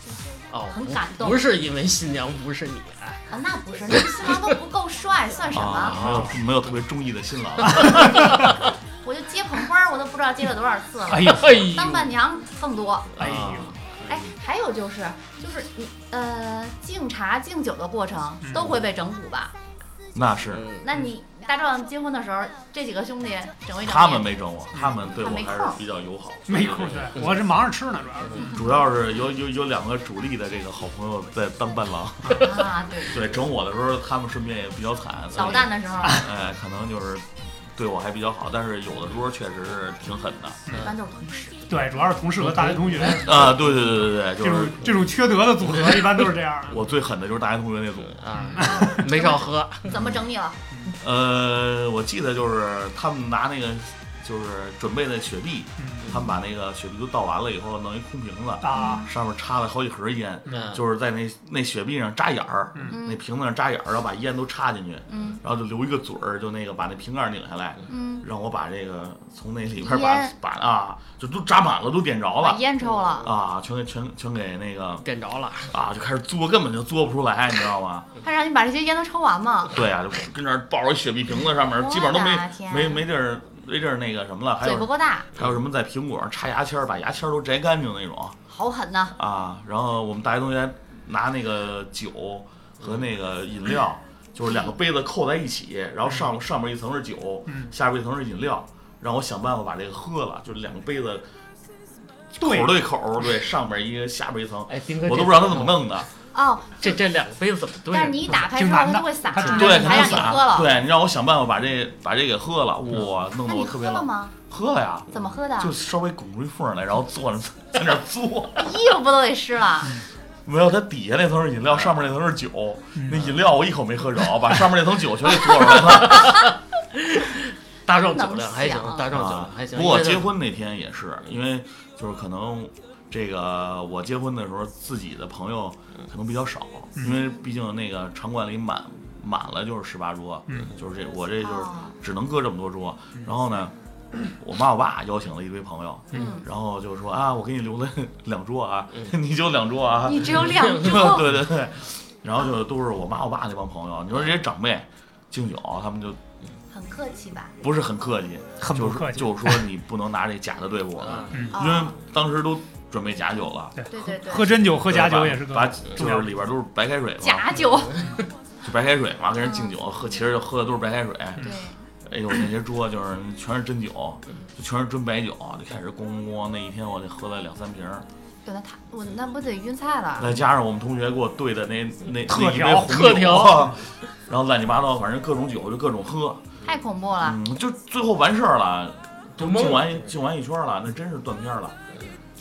哦，很不感动不是因为新娘不是你，哎啊，那不是，那新郎都不够帅，算什么？啊，没有没有特别中意的新郎，我就接捧花儿，我都不知道接了多少次了。哎呦，哎呦，当伴娘更多。哎呦啊哎，还有就是，就是你呃敬茶敬酒的过程嗯都会被整蛊吧？那是嗯那你大壮结婚的时候，这几个兄弟整一整，他们没整我，他们对我他没还是空比较友好。没空去，我这忙着吃呢，主要是。主要是有有有两个主力的这个好朋友在当伴郎，啊？对，对整我的时候，他们顺便也比较惨，所以捣蛋的时 候哎，可能就是对我还比较好，但是有的时候确实是挺狠的。一般都是同事。对，主要是同事和大学同学，啊，对对对对对，就这种是这种缺德的组合一般都是这样的。我最狠的就是大学同学那组。啊，没少喝，怎么整你了？呃，我记得就是他们拿那个就是准备的雪碧，嗯他们把那个雪碧都倒完了以后，弄一空瓶子，啊，上面插了好几盒烟，嗯，就是在那那雪碧上扎眼儿，嗯那瓶子上扎眼儿，然后把烟都插进去，嗯然后就留一个嘴儿，就那个把那瓶盖儿拧下来，嗯，让我把这个从那里边儿把烟把啊，就都扎满了，都点着把了烟抽了，啊，全给全全给那个点着了，啊，就开始嘬，根本就嘬不出来，你知道吗？他让你把这些烟都抽完吗？对呀、就 跟这儿抱着一雪碧瓶子，上面基本上都我的没天啊没没地儿没地儿那个什么了，还嘴不有够大，还有什么在苹果上插牙签儿，把牙签儿都摘干净那种好狠呐！啊。然后我们大学同学拿那个酒和那个饮料，就是两个杯子扣在一起，然后嗯上上面一层是酒，嗯下边一层是饮料，让我想办法把这个喝了，就是两个杯子对口对口，对上边一个，下边一层，哎，丁哥，我都不知道他怎么，弄的。哦，这这两个杯子怎么对？但是你一打开之挺后，难它的就会洒，它挺对，还他让你洒喝了。对你让我想办法把这把这给喝了，哇，弄那得我你特喝别了冷。吗？喝了呀，怎么喝的？就稍微拱出一缝儿来，然后坐着在那儿嘬。衣服不都得湿了？没有，它底下那层是饮料，上面那层是酒。嗯那饮料我一口没喝着，把上面那层酒全给嘬出来了。大壮酒量还行能想，大壮酒啊量还行。不过因为他结婚那天也是，因为就是可能这个我结婚的时候，自己的朋友可能比较少，嗯因为毕竟那个场馆里满满了就是十八桌，嗯就是这我这就是哦只能搁这么多桌。然后呢，我妈我爸邀请了一堆朋友，嗯，然后就说啊，我给你留了 两桌啊，嗯你就两桌啊，你只有两桌， 对对对，然后就都是我妈我爸那帮朋友，你说这些长辈敬酒，他们就很客气吧？不是很客气，很就不是客气就说你不能拿这假的对付我啊们，哦 因为当时都准备假酒了，对对对，喝真酒喝假酒也是对个吧把就是里边都是白开水嘛，假嗯酒，就白开水嘛，跟人敬酒喝，其实就喝的都是白开水，嗯对，哎呦那些桌就是全是真酒，就全是真白酒，就开始咣咣咣，那一天我得喝了两三瓶儿。对，那他我那不得晕菜了？再加上我们同学给我兑的那那特那一杯调红酒特调，然后乱七八糟，反正各种酒就各种喝，太恐怖了！嗯，就最后完事儿了，就都懵敬完敬完一圈了，那真是断片儿了。